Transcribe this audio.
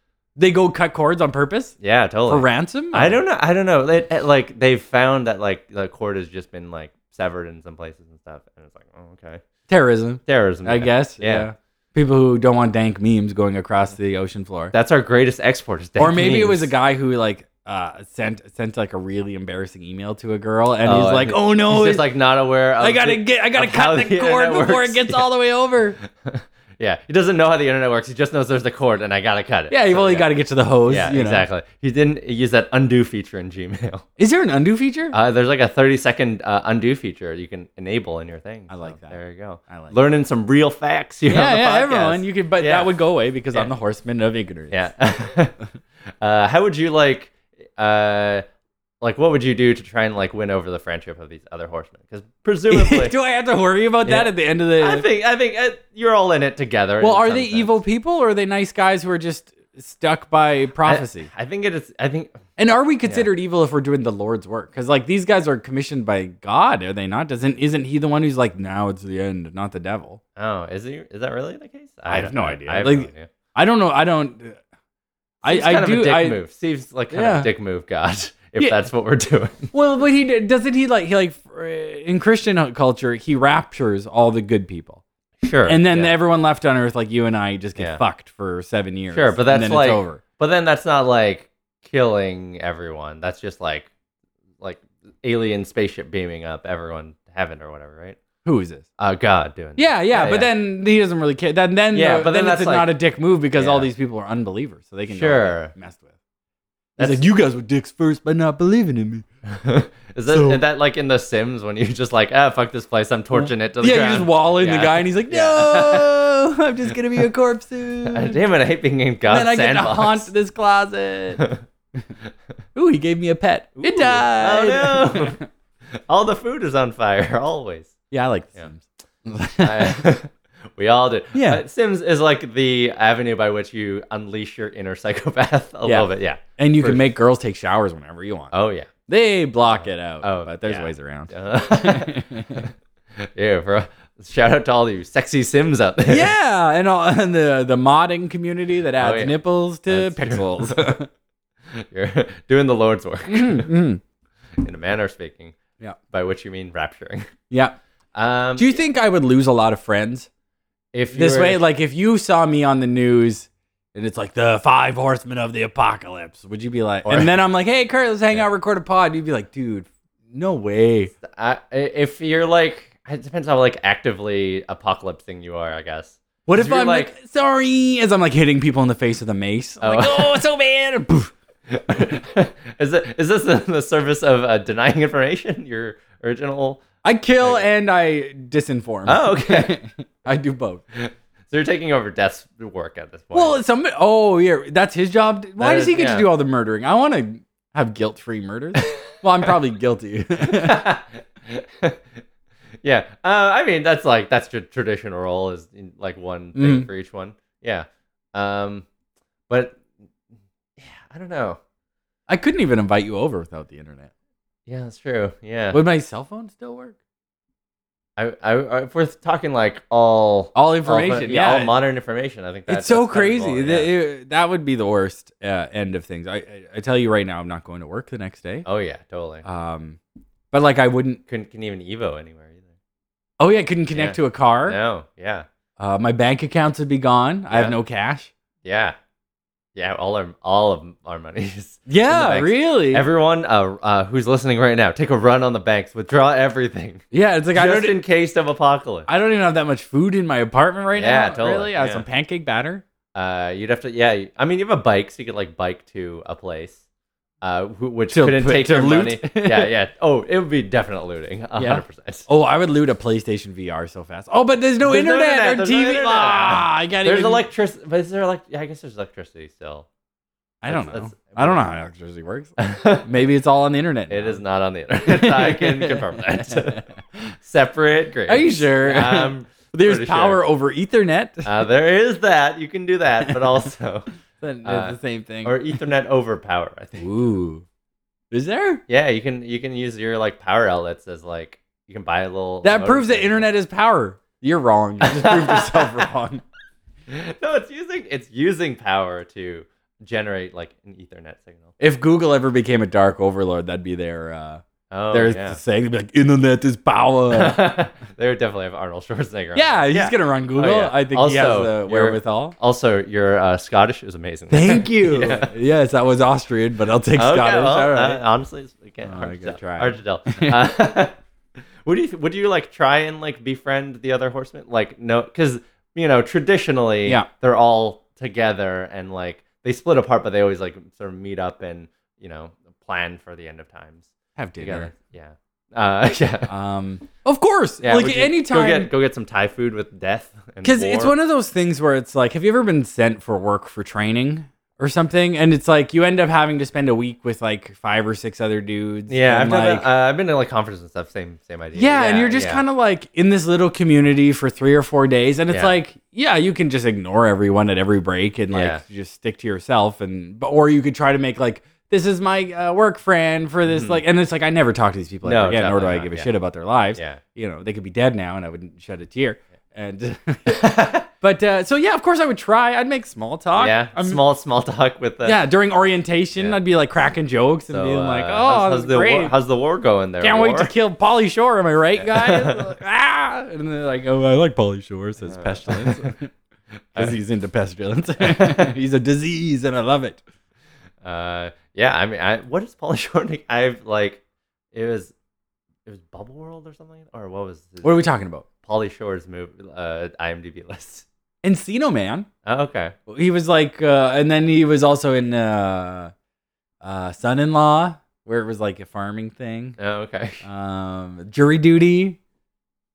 they go cut cords on purpose Yeah, for totally. ransom. I don't know. I don't know. It, it- like they've found that like the cord has just been like severed in some places and stuff, and it's like, oh okay, terrorism. terrorism. I yeah. guess. Yeah. People who don't want dank memes going across the ocean floor. That's our greatest export. Is or maybe it dank was a memes. guy who like uh, sent sent like a really embarrassing email to a girl, and Oh, he's and like, he- "Oh no, He's it's just like not aware. Of I gotta the- oh, get, I gotta of how cut the the cord internet before works. it gets Yeah. all the way over." yeah, he doesn't know how the internet works. He just knows there's the cord, and I gotta cut it. Yeah, you've So, only got to get to the hose. Yeah, you know. exactly. He didn't use that undo feature in Gmail. Is there an undo feature? Uh, there's like a 30 second uh, undo feature you can enable in your thing. I like that. There you go. I like learning some real facts here. on yeah, the yeah, podcast. everyone. You could, but Yeah. that would go away because I'm Yeah. the horseman of ignorance. Yeah. uh, how would you like, uh, like, what would you do to try and like win over the friendship of these other horsemen? Because presumably, Do I have to worry about that Yeah. at the end of the? I think I think uh, you're all in it together. well, in are some they sense. evil people or are they nice guys who are just stuck by I- prophecy? I, think it is. I think and are we considered evil if we're doing the Lord's work? Because like these guys are commissioned by God, are they not? Doesn't isn't he the one who's like, now it's the end, not the devil? Oh, is it? Is that really the case? I have don't no know. idea. I have Like, no idea. I don't know. I don't. I, It's kind I of do. a dick I, move. Seems like kind of Yeah. a dick move, God. If Yeah. that's what we're doing. Well, but he did- doesn't he like he like uh, in Christian culture he raptures all the good people, Sure. and then yeah. everyone left on Earth like you and I just get Yeah. fucked for seven years. Sure, but that's and then like, it's over. but then that's not like killing everyone. That's just like, like alien spaceship beaming up everyone to heaven or whatever, right? Who is this? Uh, God doing. that. Yeah, yeah, Yeah, but yeah. then he doesn't really care. Then then Yeah, uh, but then it's that's a- not like- a dick move because all Yeah. these people are unbelievers, so they can Sure. get messed with. He's That's- like, you guys were dicks first by not believing in me. is that So- is that like in The Sims when you just like ah fuck this place I'm torching it to the yeah, ground. you just wall in Yeah. the guy, and he's like, Yeah. no, I'm just gonna be a corpse soon. Ah, damn it! I hate being in God's then I get to sandbox. haunt this closet. Ooh, he gave me a pet. Ooh. It died. Oh, no. All the food is on fire always. yeah, I like The Yeah. Sims. I- we all do. Yeah. Uh, Sims is like the avenue by which you unleash your inner psychopath a Yeah. little bit. Yeah. and you For- can make girls take showers whenever you want. Oh yeah. They block it out. Oh, but there's yeah. ways around. Uh, yeah, bro. Shout out to all you sexy Sims out there. yeah, and all and the the modding community that adds Oh, yeah. nipples to That's true. pixels. You're doing the Lord's work Mm. in a manner of speaking. Yeah. By which you mean rapturing. yeah. Um, Do you think I would lose a lot of friends if you this were- way? Like if you saw me on the news. And it's like the five horsemen of the apocalypse. Would you be like, Or- and then I'm like, hey, Kurt, let's hang out, record a pod. You'd be like, dude, no way. I, if you're like, it depends how like actively apocalypsing you are, I guess. What if You're I'm like, sorry, as I'm like hitting people in the face with a mace? I'm Oh. like, oh, it's so bad. and poof. is it is this in the service of uh, denying information? Your original. I kill and I disinform. Oh, okay. I do both. so you're taking over death's work at this point. Well, some. Oh, yeah, that's his job. Why That does he is- get yeah. to do all the murdering? I want to have guilt-free murders. well, I'm probably guilty. yeah. Uh, I mean, that's like that's your traditional role is in, like one thing Mm. for each one. Yeah. Um, but yeah, I don't know. I couldn't even invite you over without the internet. Yeah, that's true. Yeah. Would my cell phone still work? I, I, I, if we're talking like all All information. fin- yeah. Oh, all modern information. I think that, it's so that's kind of crazy. cool, That, yeah. it- that would be the worst uh, end of things. I, I I tell you right now, I'm not going to work the next day. oh yeah, totally. Um, but like I wouldn't. Couldn't can even Evo anywhere either. Oh yeah, I couldn't connect Yeah. to a car. No, yeah, Uh, my bank accounts would be gone. I Yeah. have no cash. yeah, yeah. All our all of our monies. Yeah, banks. really. Everyone uh, uh, who's listening right now, take a run on the banks, withdraw everything, yeah, it's like I just don't. in case of apocalypse. I don't even have that much food in my apartment right Yeah, now. totally, Really, I have yeah. some pancake batter. Uh, you'd have to, yeah. I mean, you have a bike, so you could like bike to a place. Uh, wh- which To couldn't put- take to your loot? money. Yeah, yeah. Oh, it would be definite looting, a Yeah. hundred percent. Oh, I would loot a PlayStation VR so fast. Oh, but there's no There's no internet internet, or there's no TV. internet. Ah, I got There's even, electricity, but is there like? Yeah, I guess there's electricity still. I don't that's- know. that's- I don't know how electricity works. it Maybe it's all on the internet. now. is not on the internet. I can confirm that. Separate grades. Are you sure? Um, uh, There's pretty sure. power over Ethernet. Uh, there is that. You can do that, but also Then Uh, the same thing. or Ethernet over power. I think. Ooh, is there? Yeah, you can you can use your like power outlets as like you can buy a little. That modem proves that thing. internet is power. You're wrong. You just proved yourself wrong. No, it's using it's using power to generate like an Ethernet signal. If Google ever became a dark overlord, that'd be their uh, Oh, their yeah. saying. They'd be like, "Internet is power." they would definitely have Arnold Schwarzenegger. on uh, yeah, it. he's gonna run Google. yeah. I think he has Also, the you're- wherewithal. Also, your uh, Scottish is amazing. Thank you. Yeah. Yes, that was Austrian, but I'll take Okay, Scottish. well, All right. uh, honestly, it's it can't Oh, hard, I to gotta tell. try. hard to tell. Uh, would you would you like try and like befriend the other horsemen? Like no, because you know traditionally, Yeah. they're all together and like they split apart, but they always like sort of meet up and you know plan for the end of times Have together. dinner. Yeah, uh, yeah. Um, of course. Yeah, like would you anytime. go get go get some Thai food with death Because it's one of those things where it's like, have you ever been sent for work for training or something? And it's like you end up having to spend a week with like five or six other dudes. yeah. I've and, done like, that, uh, I've been to like conferences and stuff. Same same idea. yeah, and you're just kind of like in this little community for three or four days, and it's Yeah. like, yeah, you can just ignore everyone at every break and like Yeah. just stick to yourself, and but or you could try to make like this is my uh, work friend for this, like, and it's like I never talk to these people Mm-hmm. No, ever again, nor do definitely I not, give a yeah. shit about their lives. Yeah. you know, they could be dead now, and I wouldn't shed a tear. And but uh, so yeah, of course I would try. I'd make small talk. yeah. I'm- small small talk with the yeah. During orientation, Yeah. I'd be like cracking jokes and So, being uh, like, oh, how's, how's that's the great. war, how's the war going there? Can't wait war? to kill Polly Shore. Am I right, guys? ah! And they're like, oh, I like Polly Shore, says Uh. Pestilence. Because he's into pestilence. he's a disease, and I love it. Uh, yeah, I mean, I, what is Paul Shorten? I've like, it was, it was Bubble World or something, or what was his, What are we talking about? Polly Shore's movie uh, IMDb list? Encino Man. Oh, okay, He was like, uh, and then he was also in uh, uh, Son in Law, where it was like a farming thing, oh, okay. um, Jury Duty.